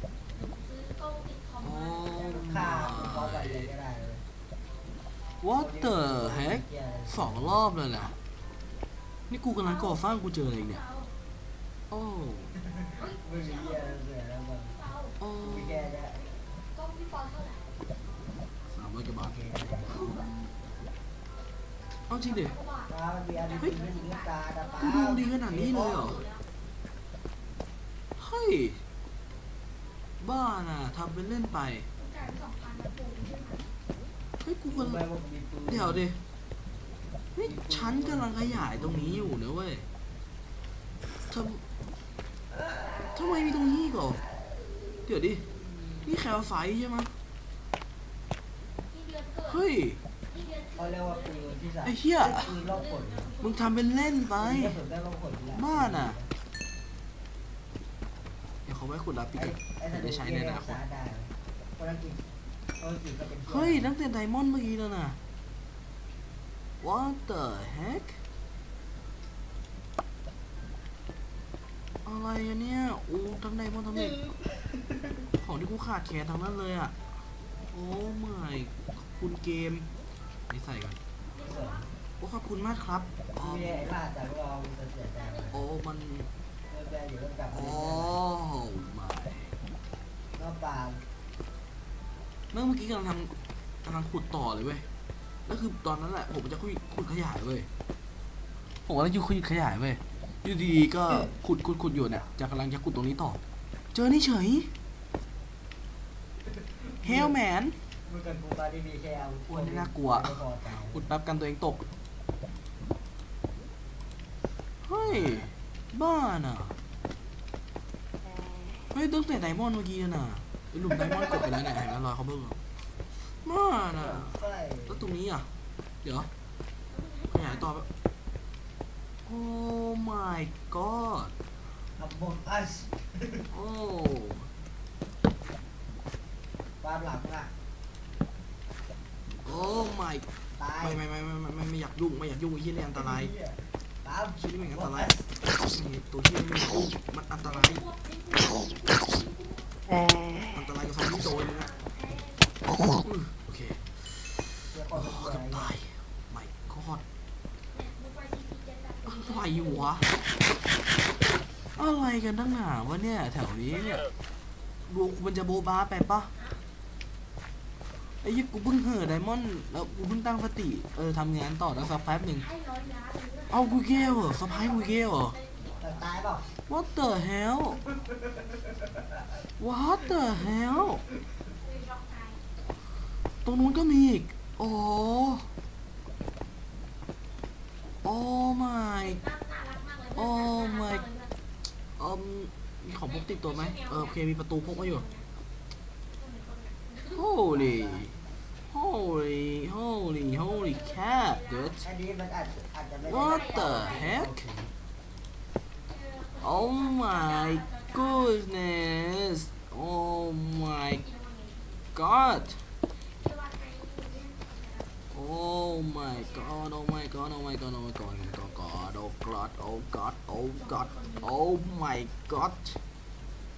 what the heck สองรอบเลยนะนี่กูกำลังก่อสร้างกูเจออะไรเนี่ย โอ้โอ้สามร้อยกว่าบาทเอาจริงดิกว่าบาทฟ้ามันมีอะไรที่ไม่ถึงตาตาป้ากูดูดีขนาดนี้เลยเหรอ เฮ้ย บ้าน่ะทำเป็นเล่นไป เฮ้ยกูคุกำลังไปบอกมีปืนเดี๋ยวดินี่ฉันกำลังขยายตรงนี้อยู่นะเว้ยทำทำไมมีตรงนี้ก่อนเดี๋ยวดิ นี่แคลไซต์ใช่ไหมเฮ้ยเขาเรียกว่าปืนที่สามไอ้เหี้ยมึงทำเป็นเล่นไปบ้าน่ะเดี๋ยวเขาไว้ขุดลาปิดไอ้กันไอ้ธนูได้ใช้ในอนาคต ได้คนละกินคนละกินก็เป็นเฮ้ยตั้งแต่ไดมอนด์เมื่อกี้แล้วนะ What the heck อะไรกันเนี่ย โอ้ทั้งไดมอนด์ทั้งเด็กของที่กูขาดแคลนทั้งนั้นเลยอะโอ้ไม่ขอบคุณเกมนี่ใส่ก่อนโอ้ขอบคุณมากครับอ๋อมีไอ้ล่าจากรองจะเสียใจไหมโอ้มันเริ่มได้อยู่เริ่มกลับมาโอ้เล่นไม่ก็ปาล์ม เมื่อกี้กำลังทำกำลังขุดต่อเลยเว้ยแล้วคือตอนนั้นแหละผมจะขุดขุดขยายเว้ยผมกำลังอยู่ขุดขยายเว้ยอยู่ดีๆก็ขุดขุดขุดอยู่เนี่ยจะกำลังจะขุดตรงนี้ต่อ เจอนี่เฉยเฮลแมนเมื่อกันกูตอนที่มีแค่เอาอ้ยนี่น่ากลัวขุดแป๊บกันตัวเองตกเฮ้ยบ้าน่ะเฮ้ยตั้งแต่ไดมอนด์เมื่อกี้น่ะ ไอ้หลุมไดมอนด์กดไปแล้วเนี่ยเห็นไหมรอยเขาเบิ้งบ้าน่ะใช่แล้วตรงนี้อะ เดี๋ยวขยายต่อไปโอ้ my god อับบงอัสโอ้ปาล์มหลังอะ โอ้ my ตายไม่ไม่ไม่ไม่ไม่ไม่ไม่อยากยุ่งไม่อยากยุ่งไอ้ที่นี่อันตรายปาล์มชิ้นนี้มันอันตรายนี่ตัวที่ไม่อยากยุ่งมันอันตราย อันตรายกับซอมบี้โจรเลยนะโอเคโอ้เกิดอะไรตาย my god มึงไปซีพีเจ็ดอะไรวะอะไรกันตั้งหนาวะเนี่ย แถวนี้เนี่ยดูมันจะโบบาไปปะไอ้ยี่กูเพิ่งเห่อไดมอนด์แล้วกูเพิ่งตั้งสติเออทำงานต่อแล้วสักแป๊บหนึ่งเอากูเกลเหรอสะพายกูเกลเหรอ แต่ตายเปล่า What the hell What the hell เลยช็อกตายตรงนู้นก็มีอีก โอ้ โอ้ my น่าน่ารักมากเลยโอ้ my เอ่มมีของพกติดตัวไหมเออโอเค มีประตูพกมาอยู่ Holy Holy Holy Holy cat dude อันนี้มันอาจอาจจะไม่ได้ What the heck Oh my goodness Oh my god Oh my god Oh my god Oh my god Oh my god Oh my god Oh god Oh god Oh god Oh my god